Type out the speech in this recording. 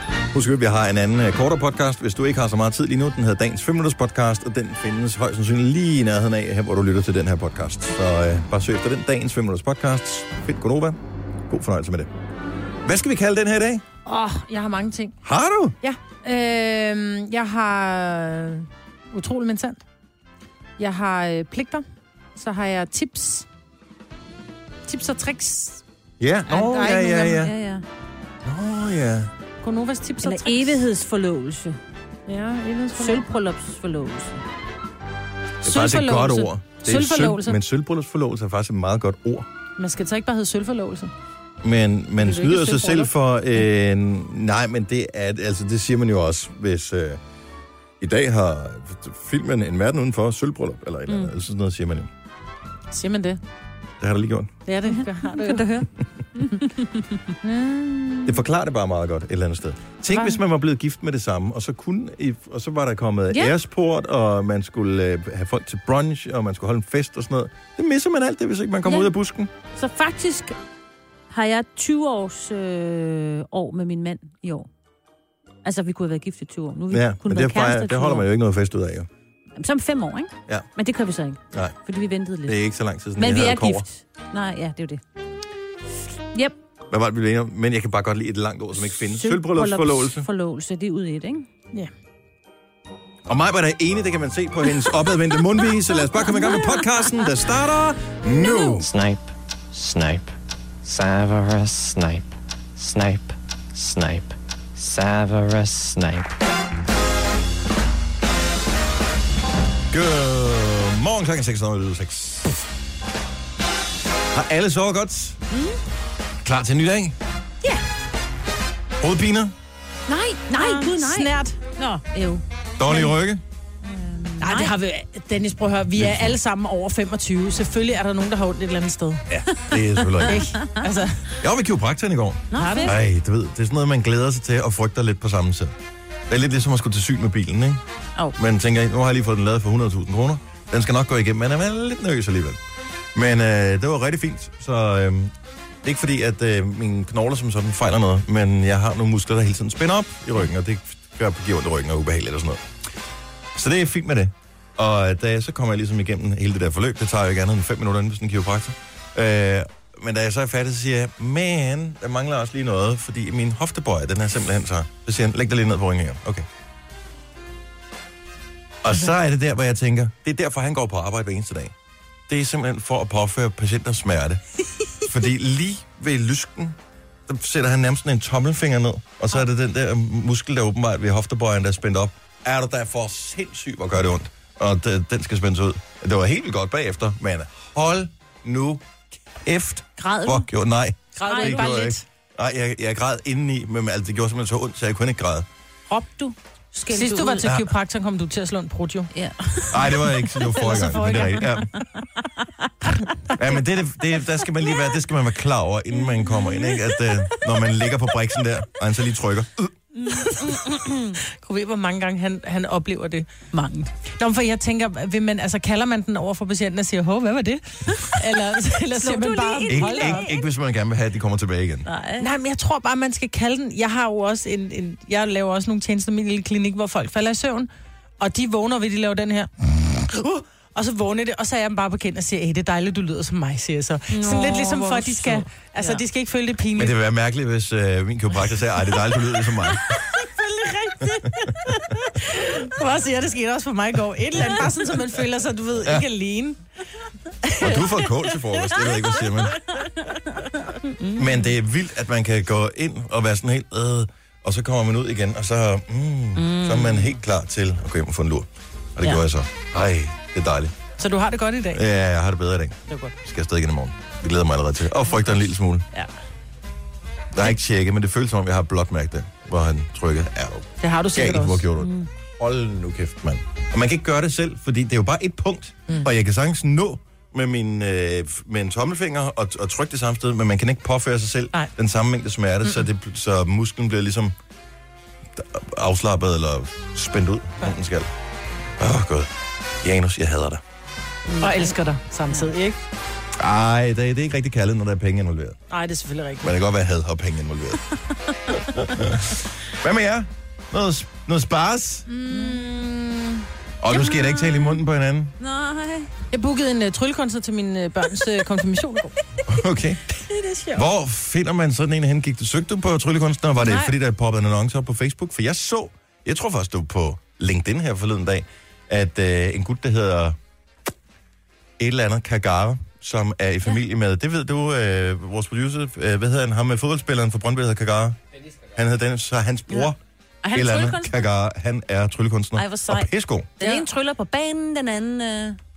Husk at vi har en anden øh, kortere podcast, hvis du ikke har så meget tid lige nu. Den hedder Dagens 5 Minutters Podcast, og den findes højst sandsynligt lige i nærheden af, her, hvor du lytter til den her podcast. Så øh, bare søg efter den, Dagens 5 Minutters Podcast. Fedt, Godnova. God fornøjelse med det. Hvad skal vi kalde den her i dag? Åh, oh, jeg har mange ting. Har du? Ja, øh, jeg har øh, utrolig men sandt. Jeg har øh, pligter. Så har jeg tips. Tips og tricks. Ja. Nå, der er ja, ikke ja, nogen af ja. dem. ja, ja. Nå, ja. Konovas tips Eller og tricks. evighedsforlovelse. Ja, evighedsforløb. Sølvbryllupsforlovelse. Det er faktisk et godt Sølvforlovelse. ord. Det er Sølvforlovelse. sølv, men sølvbryllupsforlovelse er faktisk et meget godt ord. Man skal så ikke bare hedde sølvforlovelse. Men man ikke snyder et sig selv sølvbryllup? for... Øh, nej, men det, er, altså, det siger man jo også, hvis... Øh, I dag har filmen En Verden Udenfor sølvbryllup, eller, et eller andet, mm. sådan noget siger man jo. Siger man det? Det har der lige gjort. Ja, det har Mhm. du jo. Mm. du høre? Det forklarer det bare meget godt et eller andet sted. Tænk, hvis man var blevet gift med det samme, og så, kunne, I- og så var der kommet Ja. yeah. æresport, og man skulle øh, have folk til brunch, og man skulle holde en fest og sådan noget. Det misser man alt det, hvis ikke man kommer Ja. ud af busken. Så faktisk har jeg 20 års øh, år med min mand i år. Altså, vi kunne have været gift i 20 år. Nu har vi Ja, ja, kun men været det, kærester fejrer, i det 20 holder år. man jo ikke noget fest ud af, jo. Jamen, Så om fem år, ikke? Ja. Men det gør vi så ikke. Nej. Fordi vi ventede lidt. Det er ikke så lang tid siden, men jeg vi havde er kobber. gift. Nej, ja, det er jo det. Yep. Hvad var det, vi blev enige om? Men jeg kan bare godt lide et langt ord, som ikke findes. Sølvbryllupsforlovelse. Forlovelse, det er ude i et, ikke? Og mig var der enig, det kan man se på hendes opadvendte mundvise. Lad os bare komme i gang med podcasten, der starter nu. Snipe, snipe, Savarus snipe, snipe, snipe, Savarus snipe. Godmorgen klokken 6.06. Har alle sovet godt? Mm. Klar til en ny dag? Ja. Hovedpiner? Nej, nej, Ah, gud, nej. Snært. Nå, Ah, jo. Dårlige rygge? Nej, det har vi... Dennis, prøv at høre. Vi er alle sammen over 25. Selvfølgelig er der nogen, der har ondt et eller andet sted. Ja, det er selvfølgelig ikke. Altså, Jeg var ved kiropraktoren i går. Nå, Har vi? fedt. Nej, du ved, det er sådan noget, man glæder sig til og frygter lidt på samme tid. Det er lidt ligesom at skulle til syn med bilen, ikke? Au. Man tænker, nu har jeg lige fået den lavet for 100.000 kroner. Den skal nok gå igennem, men man er lidt nervøs alligevel. Men øh, det var rigtig fint, så øh, det er ikke fordi, at øh, mine knogler som sådan fejler noget, men jeg har nogle muskler, der hele tiden spænder op i ryggen, og det gør på ondt i ryggen og ubehageligt og sådan noget. Så det er fint med det. Og da jeg så kommer jeg ligesom igennem hele det der forløb, det tager jo ikke andet end 5 minutter inden for sådan en kiropraktor. Øh, men da jeg så er færdig, så siger jeg, man, der mangler også lige noget, fordi min hoftebøj, den er simpelthen så... Så siger han, læg dig lige ned på ringen her. Okay. Og så er det der, hvor jeg tænker, det er derfor, han går på arbejde hver eneste dag. Det er simpelthen for at påføre patienter smerte. Fordi lige ved lysken, der sætter han nærmest sådan en tommelfinger ned, og så er det den der muskel, der åbenbart ved hoftebøjen, der er spændt op. Er du der for sindssygt, hvor gør det ondt? Og d- den skal spændes ud. Det var helt vildt godt bagefter, men hold nu kæft. Græd du? Hvor gjorde nej. græd Nej, du ikke det bare gjorde jeg lidt? Nej, jeg, jeg græd indeni, men altså, det gjorde simpelthen så ondt, så jeg kunne ikke græde. Råb du? Skæld Sidst du var ud? til kiropraktor, kom du til at slå en prut, jo. Ja. Nej, det var ikke, det var forrige gang. Men det er rigtigt, ja. ja, men det, er det, det, er- der skal man lige være, det skal man være klar over, inden man kommer ind, ikke? At, øh, når man ligger på briksen der, og han så lige trykker. Kunne ved, hvor mange gange han, han oplever det. Mange. Nå, men for jeg tænker, vil man, altså, kalder man den over for patienten og siger, hov, hvad var det? Eller, eller siger du man bare, lige Ikke, hold da op. ikke, ikke, hvis man gerne vil have, at de kommer tilbage igen. Nej. Nej, men jeg tror bare, man skal kalde den. Jeg har jo også en, en jeg laver også nogle tjenester i min lille klinik, hvor folk falder i søvn, og de vågner ved, de laver den her. Uh, og så vågner det, og så er jeg dem bare bekendt og siger, hey, det er dejligt, du lyder som mig, siger jeg så. Nå, Sådan lidt ligesom hvor for, at de sød. skal, altså, Ja. de skal ikke føle det Men pinligt. det Det... vil være mærkeligt, hvis øh, min kiropraktor sagde, ej, det er dejligt, du lyder som mig. Også, ja, det skete også for mig i går. Et eller andet, bare sådan, så man føler sig, du ved, ja. ikke alene. Og du får kål til frokost, det ved jeg ikke, hvad siger man. Men det er vildt, at man kan gå ind og være sådan helt, øh, og så kommer man ud igen, og så, mm, mm. så er man helt klar til at gå hjem og få en lur. Og det ja. Ja. gjorde jeg så. Ej, det er dejligt. Så du har det godt i dag. Ja, jeg har det bedre i dag. Det er godt. Skal jeg stadig igen i morgen. Det glæder jeg mig allerede til. Og frygter en lille smule. Ja. Der er ikke tjekket, men det føles som om, jeg har blotmærket det, hvor han trykker. Ja, Det har du sikkert galt, hvor også. Mm. gjorde du det? Hold nu kæft, mand. Og man kan ikke gøre det selv, fordi det er jo bare et punkt, mm. og jeg kan sagtens nå med min, øh, f- med en tommelfinger og, og trykke det samme sted, men man kan ikke påføre sig selv Nej. den samme mængde smerte, mm. så, det, så musklen bliver ligesom afslappet eller spændt ud, ja. den skal. Åh, oh, gud. Janus, jeg hader dig. Og elsker dig samtidig, ikke? Ej, det, det er ikke rigtig kærlighed, når der er penge involveret. Nej, det er selvfølgelig rigtigt. Men det kan godt være, at had har penge involveret. Hvad med jer? Noget, s- noget spars? Mm, Og nu skal I da ikke tale i munden på hinanden. nej. Jeg bookede en uh, tryllekoncert til mine uh, børns uh, konfirmation i går. Okay. Det er sjovt. Hvor finder man sådan en hen? Gik du, søgte du på tryllekunstner? Var det Nej. Nej. fordi, der poppede en annonce op på Facebook? For jeg så, jeg tror faktisk, det var på LinkedIn her forleden dag, at øh, en gut, der hedder et eller andet Kagara, som er i familie med, det ved du, øh, vores producer, øh, hvad hedder han, ham med fodboldspilleren fra Brøndby, der hedder Kagara. Han hedder Dennis, så hans bror, ja. Og et han eller andet tryllekunstner. Kagara, han er tryllekunstner. Ej, hvor sej. Og pæsko. Den ene tryller på banen, den anden... Øh,